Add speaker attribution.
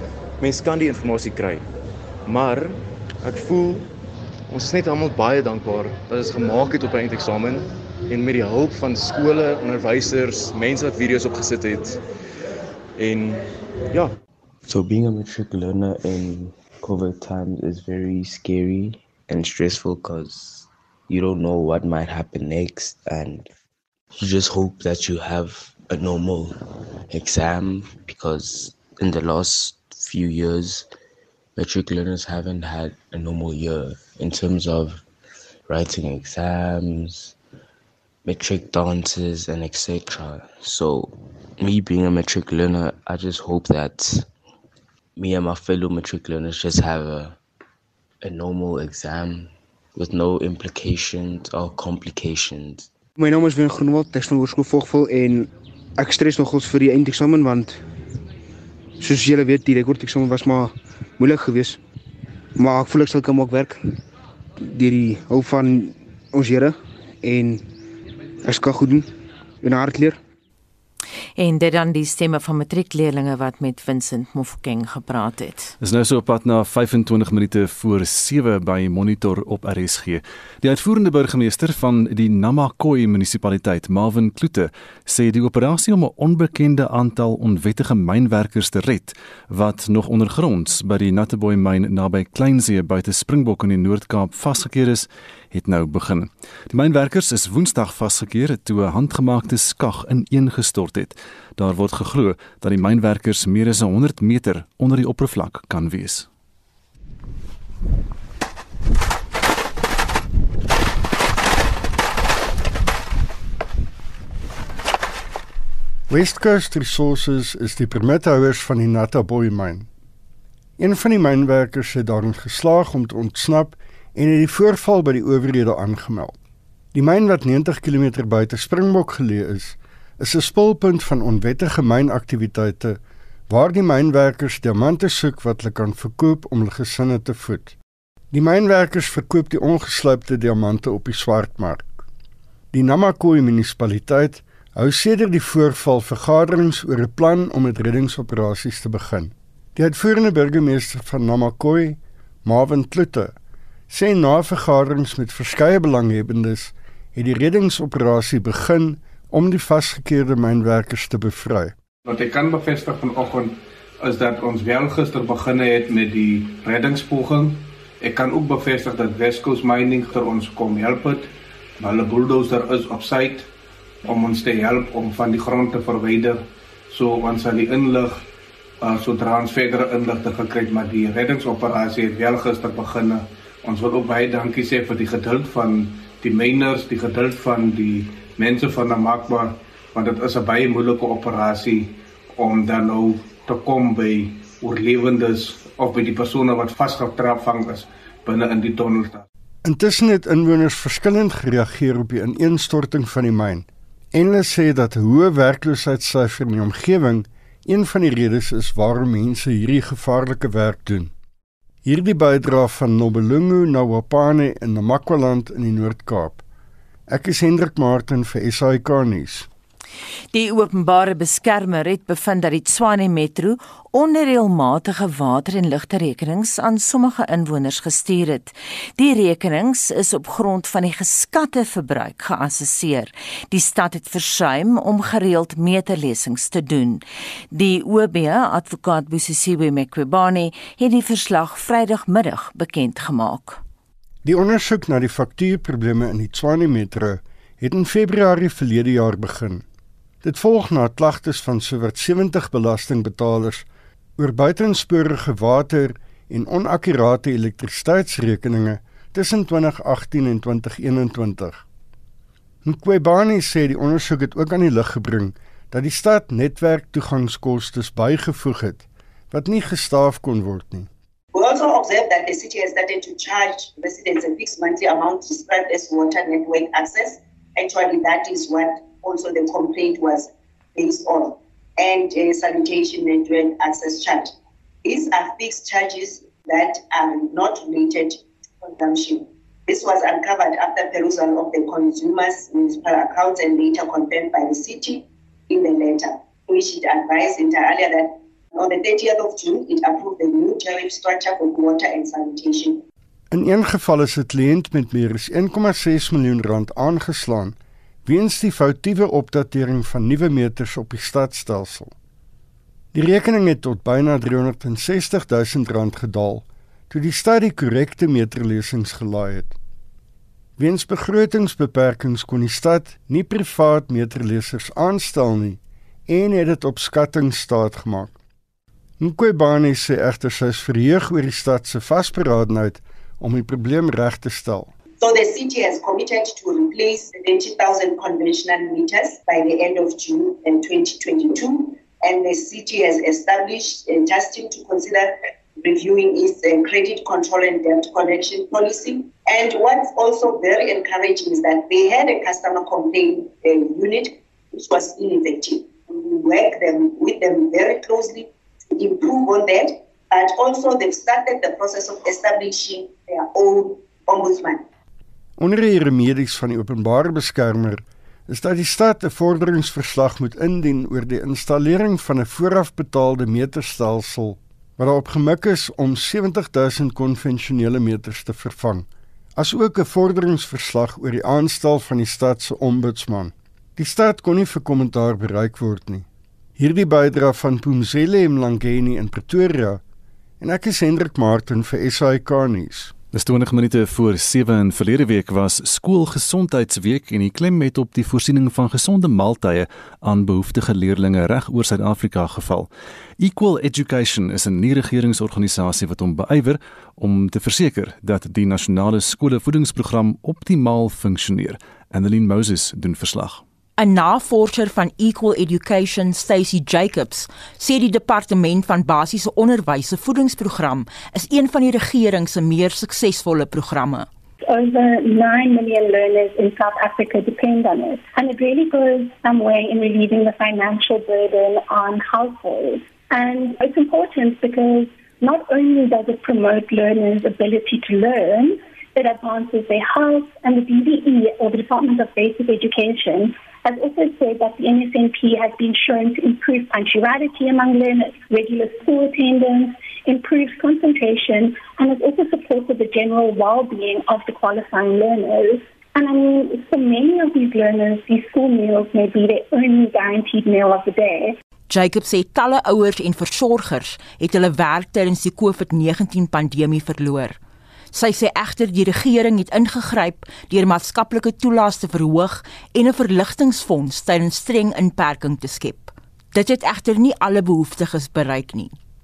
Speaker 1: Mense kan die inligting kry. Maar ek voel ons is net almal baie dankbaar dat ons gemaak het op 'n eindeksamen en met die hulp van skole, onderwysers, mense wat video's opgesit het. En ja,
Speaker 2: so being a matric learner in COVID times is very scary and stressful cuz you don't know what might happen next and you just hope that you have a normal exam because in the last few years metric learners haven't had a normal year in terms of writing exams metric dances and etc. So, me being a metric learner, I just hope that me and my fellow metric learners just have a, a normal exam with no implications or complications.
Speaker 3: My naam is Wim Groenewald, ek van Hoërskool Vogvul en ek stres nogals vir die eindeksamen want soos julle weet, die rekordeksamen was maar moeilik geweest. Maar ek voel ek sal kan maak werk deur die hulp van ons Here en Ek ska goed doen en hard leer.
Speaker 4: En dit dan die stemme van matriekleerlinge wat met Vincent Mofokeng gepraat het.
Speaker 5: Is nou so op pad na 25 minute voor 7 by Monitor op RSG. Die uitvoerende burgemeester van die Namakwa munisipaliteit, Marvin Kloete, sê die operasie om 'n onbekende aantal onwettige mynwerkers te red wat nog ondergronds by die Natteboy myn naby Kleinsee buite Springbok in die Noord-Kaap vasgekeer is, het nou begin. Die mynwerkers is Woensdag vasgekeer toe 'n handgemaakte skag ineengestort het. Daar word geglo dat die mynwerkers meer as 100 meter onder die oppervlak kan wees.
Speaker 6: West Coast Resources is die permithouers van die Nattaboy myn. Een van die mynwerkers het daarin geslaag om te ontsnap en het die voorval by die owerhede aangemeld. Die myn wat 90 km buite Springbok geleë is, is 'n spulpunt van onwettige mynaktiwiteite waar die mynwerkers diamante soek wat hulle kan verkoop om hul gesinne te voed. Die mynwerkers verkoop die ongeslypte diamante op die swartmark. Die Namakwa munisipaliteit hou sedert die voorval vergaderings oor 'n plan om met reddingsoperasies te begin. Die uitvoerende burgemeester van Namakwa, Marvin Klutte, sê na vergaderings met verskeie belanghebbendes het die reddingsoperasie begin om die vasgekeerde mynwerkers te bevry.
Speaker 7: Wat ek kan bevestig vanoggend is dat ons wel gister begin het met die reddingspoging. Ek kan ook bevestig dat Wesco's Mining vir ons kom help het. Hulle bulldozer is op site om ons te help om van die grond te verwyder. So ons sal die inlig uh, sodra ons verdere inligting gekry het maar die reddingsoperasie het wel gister begin. Ons wil ook baie dankie sê vir die geduld van die miners, die geduld van die mense van Namakwa want dit is 'n baie moeilike operasie om dan nou te kom by oorlewendes of by die persone wat vasgetrap vang is binne in die tonnel.
Speaker 6: Intussen het inwoners verskillend gereageer op die ineenstorting van die myn. En hulle sê dat hoë werkloosheidsyfer in die omgewing een van die redes is waarom mense hierdie gevaarlike werk doen. Hierdie bydra van Nobelungu Nawapane in Namakwaland in die Noord-Kaap. Ek is Hendrik Martin vir SAK nuus.
Speaker 4: Die openbare beskermer het bevind dat die Tshwane Metro onreëlmatige water en ligte rekenings aan sommige inwoners gestuur het. Die rekenings is op grond van die geskatte verbruik geassesseer. Die stad het versuim om gereeld meterlesings te doen. Die OB advokaat Busisiwe Mqobane het die verslag Vrydagmiddag bekend gemaak.
Speaker 6: Die ondersoek na die faktuurprobleme in die Tshwane Metro het in Februarie verlede jaar begin. Dit volg na klagtes van sowat 70 belastingbetalers oor buitensporige water en onakkurate elektrisiteitsrekeninge tussen 2018 en 2021. Nkwebani sê die ondersoek het ook aan die lig gebring dat die stad netwerktoegangskoste bygevoeg het wat nie gestaaf kon word nie.
Speaker 8: We also observed that the city has started to charge residents a fixed monthly amount described as water network access. Actually, that is what also the complaint was based on, uh, and a sanitation network access charge. These are fixed charges that are not related to consumption. This was uncovered after perusal of the consumer's municipal accounts and later confirmed by the city in the letter, which it advised alia that on the 30th of June it approved the new tariff structure for water and sanitation.
Speaker 6: In een geval is 'n kliënt met meer as 1,6 miljoen rand aangeslaan weens die foutiewe opdatering van nuwe meters op die stadstelsel. Die rekening het tot byna 360 000 rand gedaal toe die stad die korrekte meterlesings gelaai het. Weens begrotingsbeperkings kon die stad nie privaat meterlesers aanstel nie en het dit op skatting staat gemaak. Nkwebane sê egter sy is verheug oor die stad se vasberadenheid om die probleem reg te stel.
Speaker 8: So the city has committed to replace 70,000 conventional meters by the end of June in 2022. And the city has established a team to consider reviewing its uh, credit control and debt collection policy. And what's also very encouraging is that they had a customer complaint uh, unit which was ineffective. We work them with them very closely to improve on that. But also they've started the process of establishing their own ombudsman.
Speaker 6: Onder die remedies van die openbare beskermer is dat die stad 'n vorderingsverslag moet indien oor die installering van 'n voorafbetaalde meterstelsel wat daarop gemik is om 70000 konvensionele meters te vervang, asook 'n vorderingsverslag oor die aanstel van die stad se ombudsman. Die stad kon nie vir kommentaar bereik word nie. Hierdie bydra van Pumzile Mlangeni in Pretoria en ek is Hendrik Martin vir SAK nuus.
Speaker 5: Dis 20 minute voor 7 in verlede week was skoolgesondheidsweek en die klem het op die voorsiening van gesonde maaltye aan behoeftige leerders reg oor Suid-Afrika geval. Equal Education is 'n nie-regeringsorganisasie wat hom beywer om te verseker dat die nasionale skoolvoedingsprogram optimaal funksioneer. Annelien Moses doen verslag.
Speaker 9: 'n Navorser van Equal Education, Stacey Jacobs, sê die departement van basiese onderwys se voedingsprogram is een van die regering se meer suksesvolle programme.
Speaker 10: over 9 million learners in South Africa depend on it. And it really goes some way in relieving the financial burden on households. And it's important because not only does it promote learners' ability to learn, it advances their health, and the DBE, or the Department of Basic Education, has also said that the NSNP has been shown to improve punctuality among learners, regular school attendance, improves concentration, and has also supported the general well-being of the qualifying learners. And I mean, for many of these learners, these school meals may be their only guaranteed meal of the day.
Speaker 9: Jacob sê talle ouers en versorgers het hulle werk tydens die COVID-19 pandemie verloor. Sy sê egter die regering het ingegryp deur maatskaplike toelaas te verhoog en 'n verligtingfonds tydens streng inperking te skep. Dit het egter nie alle behoeftiges bereik nie.